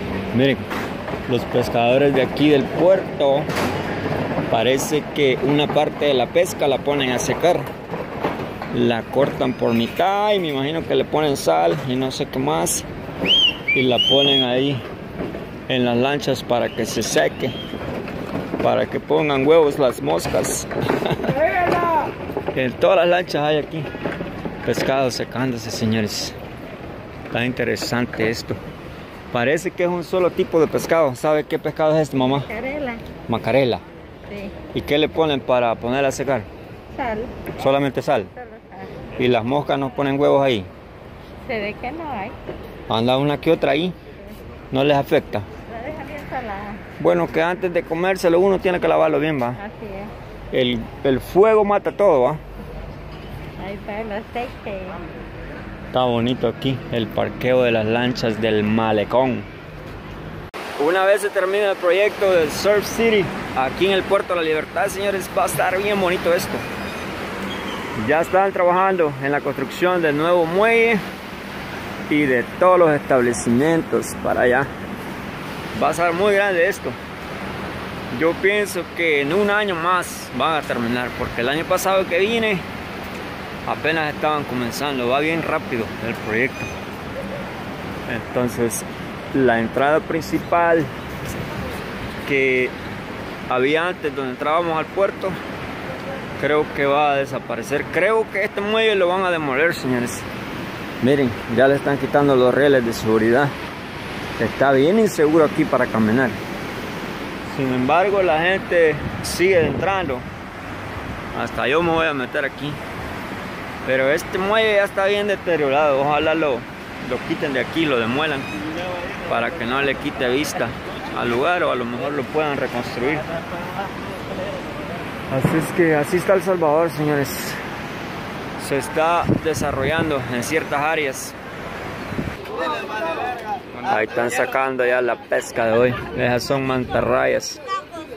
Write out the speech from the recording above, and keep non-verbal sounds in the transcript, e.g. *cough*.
Miren, los pescadores de aquí del puerto parece que una parte de la pesca la ponen a secar. La cortan por mitad y me imagino que le ponen sal y no sé qué más. Y la ponen ahí en las lanchas para que se seque para que pongan huevos las moscas. *laughs* en todas las lanchas hay aquí pescado secándose, señores. Está interesante esto. Parece que es un solo tipo de pescado. ¿Sabe qué pescado es este, mamá? Macarela. Macarela. Sí. ¿Y qué le ponen para poner a secar? Sal. Solamente sal. Solo sal. ¿Y las moscas no ponen huevos ahí? Se ve que no hay. Anda una que otra ahí. ¿No les afecta? Deja bien salada. Bueno, que antes de comérselo uno tiene que lavarlo bien, va. Así es. El, el fuego mata todo, va. Ahí está el aceite. Está bonito aquí, el parqueo de las lanchas del malecón. Una vez se termina el proyecto del Surf City, aquí en el Puerto de la Libertad, señores, va a estar bien bonito esto. Ya están trabajando en la construcción del nuevo muelle y de todos los establecimientos para allá. Va a ser muy grande esto. Yo pienso que en un año más van a terminar, porque el año pasado que vine apenas estaban comenzando, va bien rápido el proyecto. Entonces, la entrada principal que había antes donde entrábamos al puerto, creo que va a desaparecer. Creo que este muelle lo van a demoler, señores. Miren, ya le están quitando los rieles de seguridad. Está bien inseguro aquí para caminar. Sin embargo, la gente sigue entrando. Hasta yo me voy a meter aquí. Pero este muelle ya está bien deteriorado. Ojalá lo, lo quiten de aquí, lo demuelan. Para que no le quite vista al lugar o a lo mejor lo puedan reconstruir. Así es que así está El Salvador, señores. Se está desarrollando en ciertas áreas. Ahí están sacando ya la pesca de hoy. Esas son mantarrayas.